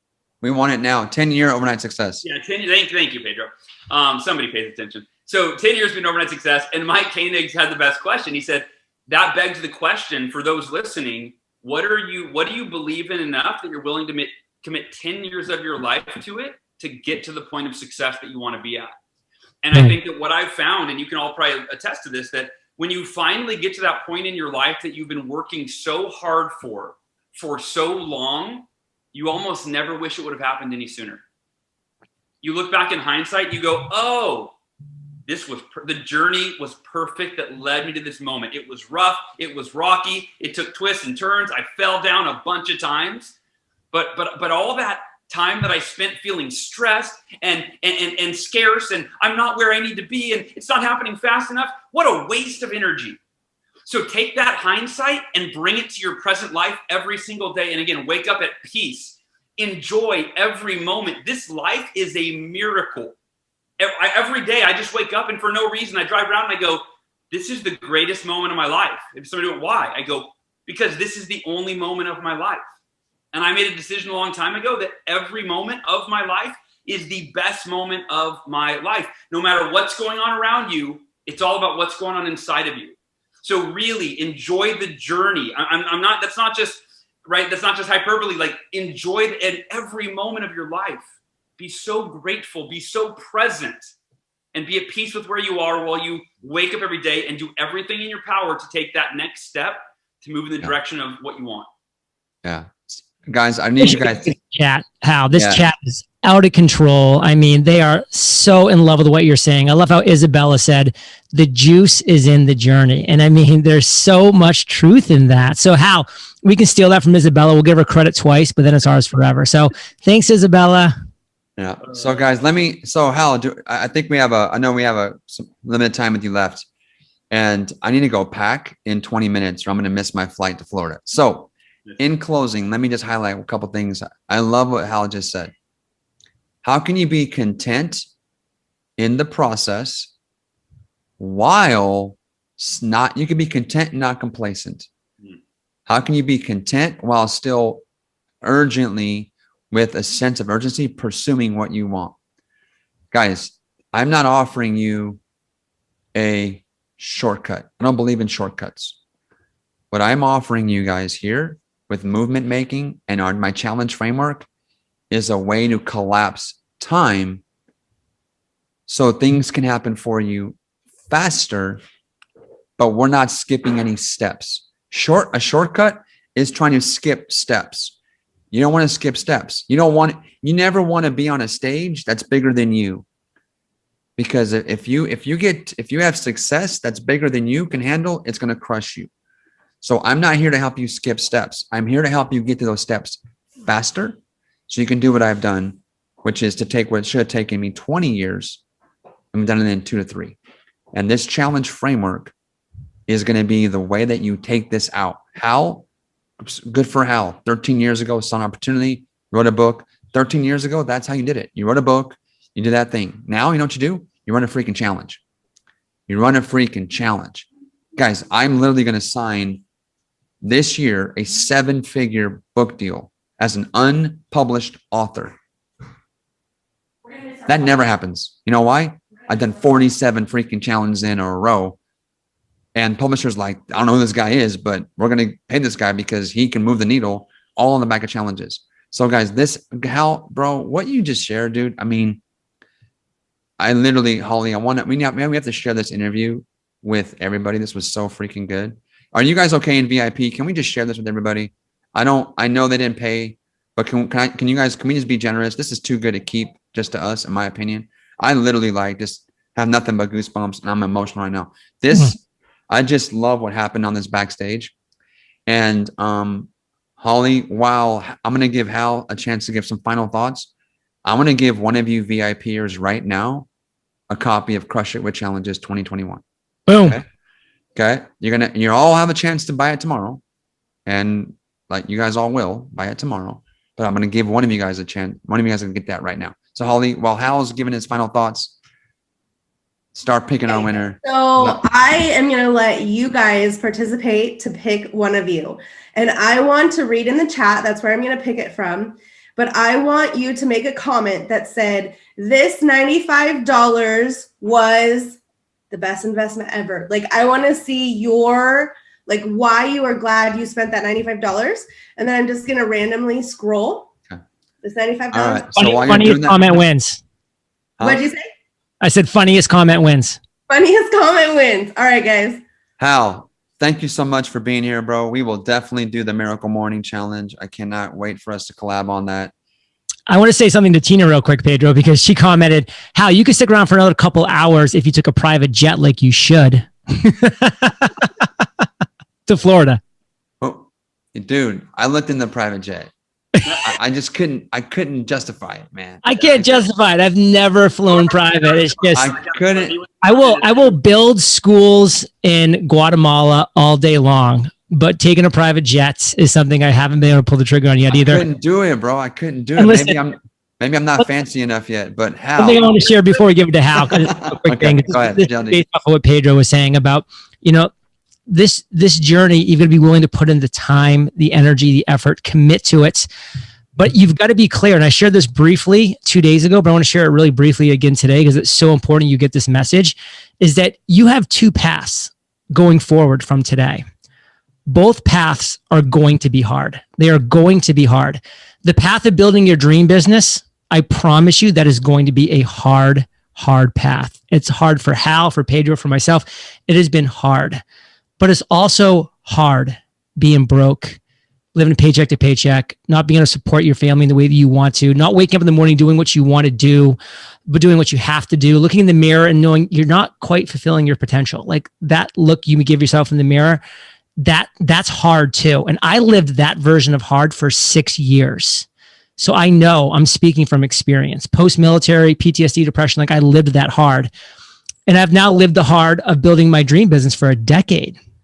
We want it now. 10 year overnight success. yeah, 10 thank, thank you, Pedro. Um, somebody pays attention. So 10 years been overnight success, and Mike Koenig had the best question. He said, that begs the question for those listening, what are you what do you believe in enough that you're willing to commit, commit 10 years of your life to it to get to the point of success that you want to be at? And I think that what I've found, and you can all probably attest to this, that when you finally get to that point in your life that you've been working so hard for for so long, you almost never wish it would have happened any sooner. You look back in hindsight, you go, "Oh, this was per- the journey was perfect that led me to this moment. It was rough, it was rocky, it took twists and turns. I fell down a bunch of times, but but but all that time that I spent feeling stressed and and and, and scarce, and I'm not where I need to be, and it's not happening fast enough. What a waste of energy. So take that hindsight and bring it to your present life every single day. And again, wake up at peace. Enjoy every moment. This life is a miracle. Every day I just wake up and for no reason I drive around and I go, this is the greatest moment of my life. If somebody went, why? I go, because this is the only moment of my life. And I made a decision a long time ago that every moment of my life is the best moment of my life. No matter what's going on around you, it's all about what's going on inside of you. So really enjoy the journey. I'm, I'm not, that's not just, right? That's not just hyperbole. Like enjoy it at every moment of your life. Be so grateful, be so present, and be at peace with where you are while you wake up every day and do everything in your power to take that next step to move in the Yeah. direction of what you want. Yeah. Guys, I need you guys. chat how this Yeah. chat is out of control i mean they are so in love with what you're saying i love how isabella said the juice is in the journey and i mean there's so much truth in that so how we can steal that from isabella we'll give her credit twice but then it's ours forever so thanks isabella Yeah. So guys, let me. So Hal, do I think we have a. I know we have a some limited time with you left, and I need to go pack in 20 minutes, or I'm going to miss my flight to Florida. So, in closing, let me just highlight a couple things. I love what Hal just said. How can you be content in the process while not? You can be content and not complacent. Mm. How can you be content while still urgently with a sense of urgency pursuing what you want. Guys, I'm not offering you a shortcut. I don't believe in shortcuts. What I'm offering you guys here with movement making and our my challenge framework is a way to collapse time so things can happen for you faster, but we're not skipping any steps. Short a shortcut is trying to skip steps. You don't want to skip steps. You don't want you never want to be on a stage that's bigger than you. Because if if you if you get if you have success that's bigger than you can handle, it's going to crush you. So I'm not here to help you skip steps. I'm here to help you get to those steps faster so you can do what I've done, which is to take what should have taken me 20 years and done it in 2 to 3. And this challenge framework is going to be the way that you take this out. How good for Hal. 13 years ago, saw an opportunity, wrote a book. 13 years ago, that's how you did it. You wrote a book, you did that thing. Now, you know what you do? You run a freaking challenge. You run a freaking challenge. Guys, I'm literally going to sign this year a seven figure book deal as an unpublished author. That never happens. You know why? I've done 47 freaking challenges in a row. And publishers like, I don't know who this guy is, but we're gonna pay this guy because he can move the needle all on the back of challenges. So guys, this Hal, bro, what you just shared, dude. I mean, I literally, Holly, I want to. We have, we have to share this interview with everybody. This was so freaking good. Are you guys okay in VIP? Can we just share this with everybody? I don't. I know they didn't pay, but can can, I, can you guys? Can we just be generous? This is too good to keep just to us, in my opinion. I literally like just have nothing but goosebumps, and I'm emotional right now. This, mm-hmm. I just love what happened on this backstage, and um, Holly, while I'm gonna give Hal a chance to give some final thoughts, I'm gonna give one of you VIPers right now a copy of Crush It with Challenges 2021. Boom. Okay. Okay. You're gonna you all have a chance to buy it tomorrow. And like you guys all will buy it tomorrow. But I'm gonna give one of you guys a chance. One of you guys can get that right now. So Holly, while Hal's giving his final thoughts, start picking our winner. So no. I am going to let you guys participate to pick one of you. And I want to read in the chat. That's where I'm going to pick it from. But I want you to make a comment that said, This $95 was the best investment ever. Like, I want to see your, like, why you are glad you spent that $95. And then I'm just going to randomly scroll okay. this $95. All right. So Funny, funniest comment wins. Huh? What'd you say? I said funniest comment wins. Funniest comment wins. All right, guys. Hal, thank you so much for being here, bro. We will definitely do the Miracle Morning Challenge. I cannot wait for us to collab on that. I want to say something to Tina real quick, Pedro, because she commented, how you could stick around for another couple hours if you took a private jet like you should to Florida. Oh, dude, I looked in the private jet. I, I, just couldn't. I couldn't justify it, man. I can't justify it. I've never flown private. It's just I couldn't. I will. I will build schools in Guatemala all day long, but taking a private jet is something I haven't been able to pull the trigger on yet either. I couldn't do it, bro. I couldn't do it. Listen, maybe I'm. Maybe I'm not fancy enough yet, but how? Something I want to share before we give it to Hal. quick okay, thing. Go ahead, based off of what Pedro was saying about, you know, this this journey you've got to be willing to put in the time the energy the effort commit to it but you've got to be clear and i shared this briefly two days ago but i want to share it really briefly again today because it's so important you get this message is that you have two paths going forward from today both paths are going to be hard. They are going to be hard. The path of building your dream business i promise you that is going to be a hard hard path. It's hard for hal for pedro for myself. It has been hard but it's also hard being broke, living paycheck to paycheck, not being able to support your family in the way that you want to, not waking up in the morning doing what you want to do, but doing what you have to do, looking in the mirror and knowing you're not quite fulfilling your potential. Like that look you give yourself in the mirror, that that's hard too. And I lived that version of hard for 6 years. So I know I'm speaking from experience. Post military, PTSD, depression, like I lived that hard. And I've now lived the hard of building my dream business for a decade.